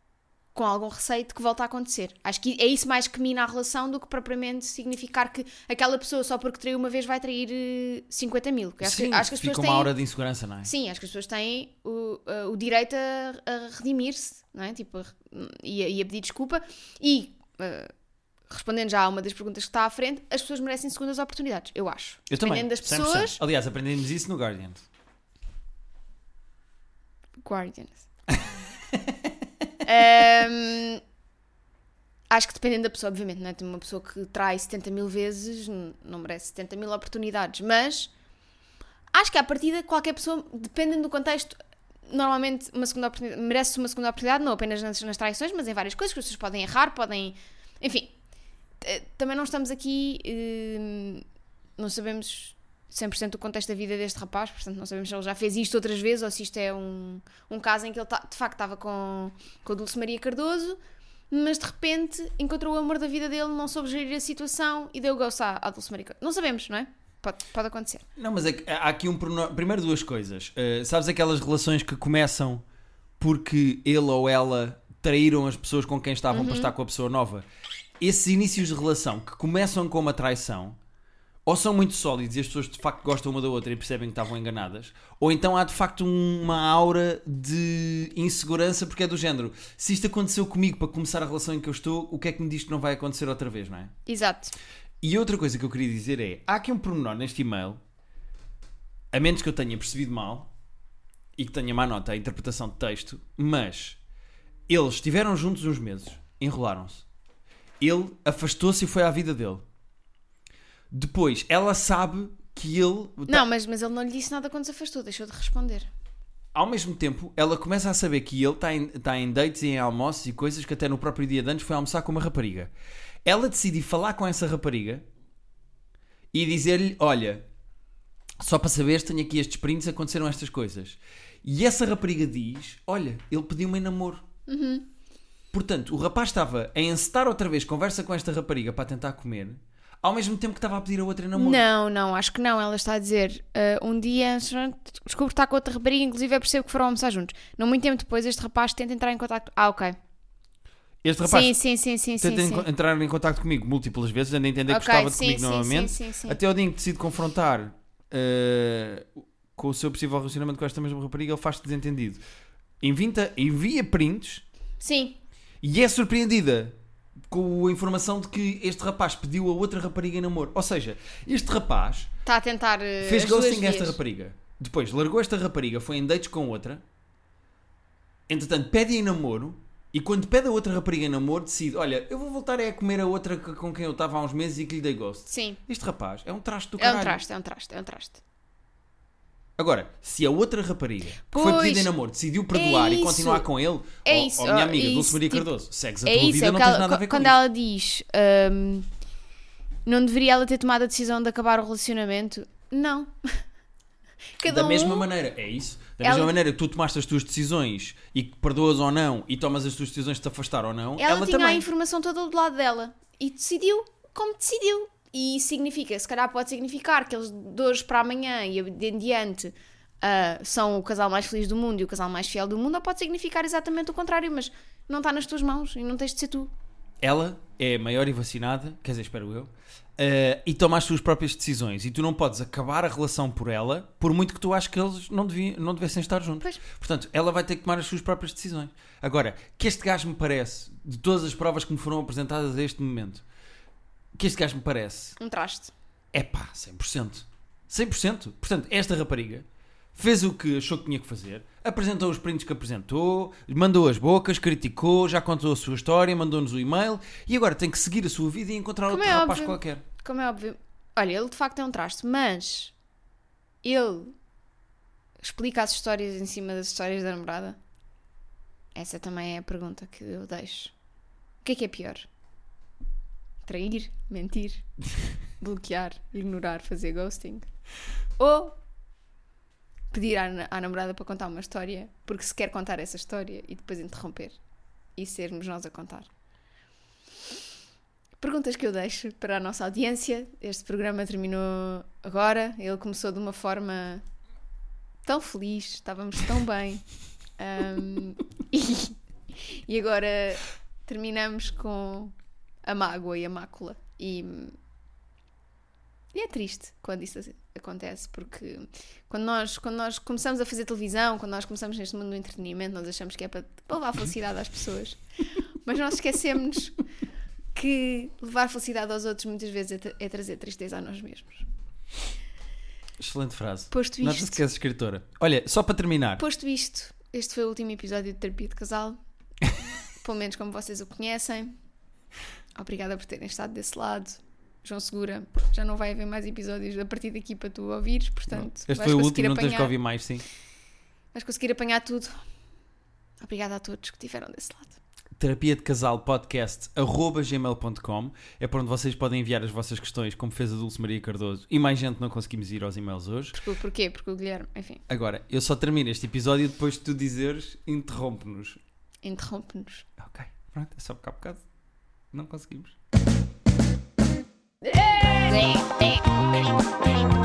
com algum receio de que volte a acontecer. Acho que é isso mais que mina a relação do que propriamente significar que aquela pessoa só porque traiu uma vez vai trair eh, 50 mil. Acho, Sim, que, acho que as fica pessoas uma têm. aura de insegurança, não é? Sim, acho que as pessoas têm o, eh, o direito a, a redimir-se, não é? Tipo, a re- e, a, e a pedir desculpa. E, eh, respondendo já a uma das perguntas que está à frente, as pessoas merecem segundas oportunidades, eu acho. Eu também. Dependendo das 100%. pessoas. Aliás, aprendemos isso no Guardian. Guardians. Ahm, acho que dependendo da pessoa, obviamente, não é? Tem uma pessoa que trai 70 mil vezes, n- não merece 70 mil oportunidades, mas acho que à partida qualquer pessoa, dependendo do contexto, normalmente uma segunda oportunidade, merece uma segunda oportunidade, não apenas nas, nas traições, mas em várias coisas, que as pessoas podem errar, podem. Enfim, eh, também não estamos aqui. hum, não sabemos 100% do contexto da vida deste rapaz, portanto não sabemos se ele já fez isto outras vezes ou se isto é um, um caso em que ele tá- de facto estava com, com a Dulce Maria Cardoso, mas de repente encontrou o amor da vida dele, não soube gerir a situação e deu gosto à, à Dulce Maria Cardoso. Não sabemos, não é? Pode, pode acontecer. Não, mas é que há aqui um pormenor- Primeiro, duas coisas. Uh, sabes aquelas relações que começam porque ele ou ela traíram as pessoas com quem estavam para estar com a pessoa nova? Esses inícios de relação que começam com uma traição ou são muito sólidos e as pessoas de facto gostam uma da outra e percebem que estavam enganadas, ou então há de facto um- uma aura de insegurança porque é do género: se isto aconteceu comigo para começar a relação em que eu estou, o que é que me diz que não vai acontecer outra vez, não é? Exato. E outra coisa que eu queria dizer é: há aqui um pormenor neste e-mail, a menos que eu tenha percebido mal e que tenha má nota a interpretação de texto, mas eles estiveram juntos uns meses, enrolaram-se. Ele afastou-se e foi à vida dele. Depois, ela sabe que ele. Não, mas, mas ele não lhe disse nada quando se afastou, deixou de responder. Ao mesmo tempo, ela começa a saber que ele está em, tá em dates e em almoços e coisas que até no próprio dia de antes foi almoçar com uma rapariga. Ela decide falar com essa rapariga e dizer-lhe: Olha, só para saberes, tenho aqui estes prints, aconteceram estas coisas. E essa rapariga diz: Olha, ele pediu-me em namoro. Uhum. Portanto, o rapaz estava a encetar outra vez conversa com esta rapariga para tentar comer, ao mesmo tempo que estava a pedir a outra em namoro. Não, não, acho que não. Ela está a dizer ah, um dia descubro que está com outra rapariga, inclusive eu percebo que foram almoçar juntos. Não muito tempo depois, este rapaz tenta entrar em contato. Ah, ok. Este rapaz sim, sim, sim, sim, sim. Tentei sim. entrar em contato comigo múltiplas vezes, ainda entender Ok, que gostava de sim, comigo sim, novamente. sim, sim, sim. Até ao dia em que decide confrontar eh, com o seu possível relacionamento com esta mesma rapariga, ele faz-te desentendido. Invita, envia prints Sim, e é surpreendida com a informação de que este rapaz pediu a outra rapariga em namoro. Ou seja, este rapaz está a tentar. eh, fez as duas ghosting a esta vias. rapariga. Depois largou esta rapariga, foi em dates com outra. Entretanto, pede em namoro. E quando pede a outra rapariga em namoro, decide: Olha, eu vou voltar é a comer a outra que- com quem eu estava há uns meses e que lhe dei gosto. Sim, Este rapaz é um traste do é caralho. um traste, é um traste, é um traste. Agora, se a outra rapariga que Pois. é foi pedida em namoro decidiu perdoar e isso. continuar com ele, É ó- ó, isso, minha ó, amiga é Dulce isso, Maria tipo, Cardoso, segues a É tua isso, vida, é o não que tens ela- nada a ver com quando isso. ela diz hum, não deveria ela ter tomado a decisão de acabar o relacionamento? Não. Cada da um. mesma maneira, é isso. Da Ela- mesma maneira que tu tomaste as tuas decisões e que perdoas ou não e tomas as tuas decisões de te afastar ou não, ela, tinha também. a informação toda do lado dela e decidiu como decidiu. E significa, se calhar pode significar que eles de hoje para amanhã e de em diante ah, são o casal mais feliz do mundo e o casal mais fiel do mundo, ou pode significar exatamente o contrário, mas não está nas tuas mãos e não tens de ser tu. Ela é maior e vacinada, quer dizer, espero eu, eh, e toma as suas próprias decisões. E tu não podes acabar a relação por ela, por muito que tu aches que eles não, deviam, não devessem estar juntos. Pois. Portanto, ela vai ter que tomar as suas próprias decisões. Agora, que este gajo me parece, de todas as provas que me foram apresentadas a este momento, que este gajo me parece, Um traste. é pá, 100%. 100%. Portanto, esta rapariga fez o que achou que tinha que fazer, apresentou os prints que apresentou, mandou as bocas, criticou, já contou a sua história, mandou-nos o e-mail e agora tem que seguir a sua vida e encontrar Como outro é rapaz óbvio. qualquer. Como é óbvio. Olha, ele de facto é um traste, mas ele explica as histórias em cima das histórias da namorada? Essa também é a pergunta que eu deixo. O que é que é pior? Trair, mentir, bloquear, ignorar, fazer ghosting? Ou pedir à, na- à namorada para contar uma história porque se quer contar essa história e depois interromper e sermos nós a contar? Perguntas que eu deixo para a nossa audiência. Este programa terminou agora. Ele começou de uma forma tão feliz, estávamos tão bem. Ahm, e, e agora terminamos com a mágoa e a mácula. E, e é triste quando isso acontece, porque quando nós, quando nós começamos a fazer televisão, quando nós começamos neste mundo do entretenimento, nós achamos que é para para levar felicidade às pessoas. Mas nós esquecemos que levar felicidade aos outros muitas vezes é, tra- é trazer tristeza a nós mesmos. Excelente frase. Posto Nota-se isto, que és escritora. Olha, só para terminar, posto isto, este foi o último episódio de Terapia de Casal, pelo menos como vocês o conhecem. Obrigada por terem estado desse lado. João Segura, já não vai haver mais episódios a partir daqui para tu ouvires, portanto, este vais foi o conseguir último, não tens apanhar, que ouvir mais, sim. vais conseguir apanhar tudo. Obrigada a todos que estiveram desse lado. terapia de casal podcast arroba gmail.com é para onde vocês podem enviar as vossas questões como fez a Dulce Maria Cardoso e mais gente não conseguimos ir aos e-mails hoje Porque, porquê? Porque o Guilherme, enfim, agora eu só termino este episódio depois de tu dizeres interrompe-nos interrompe-nos. ok pronto é só porque há bocado não conseguimos Bleh, bleh,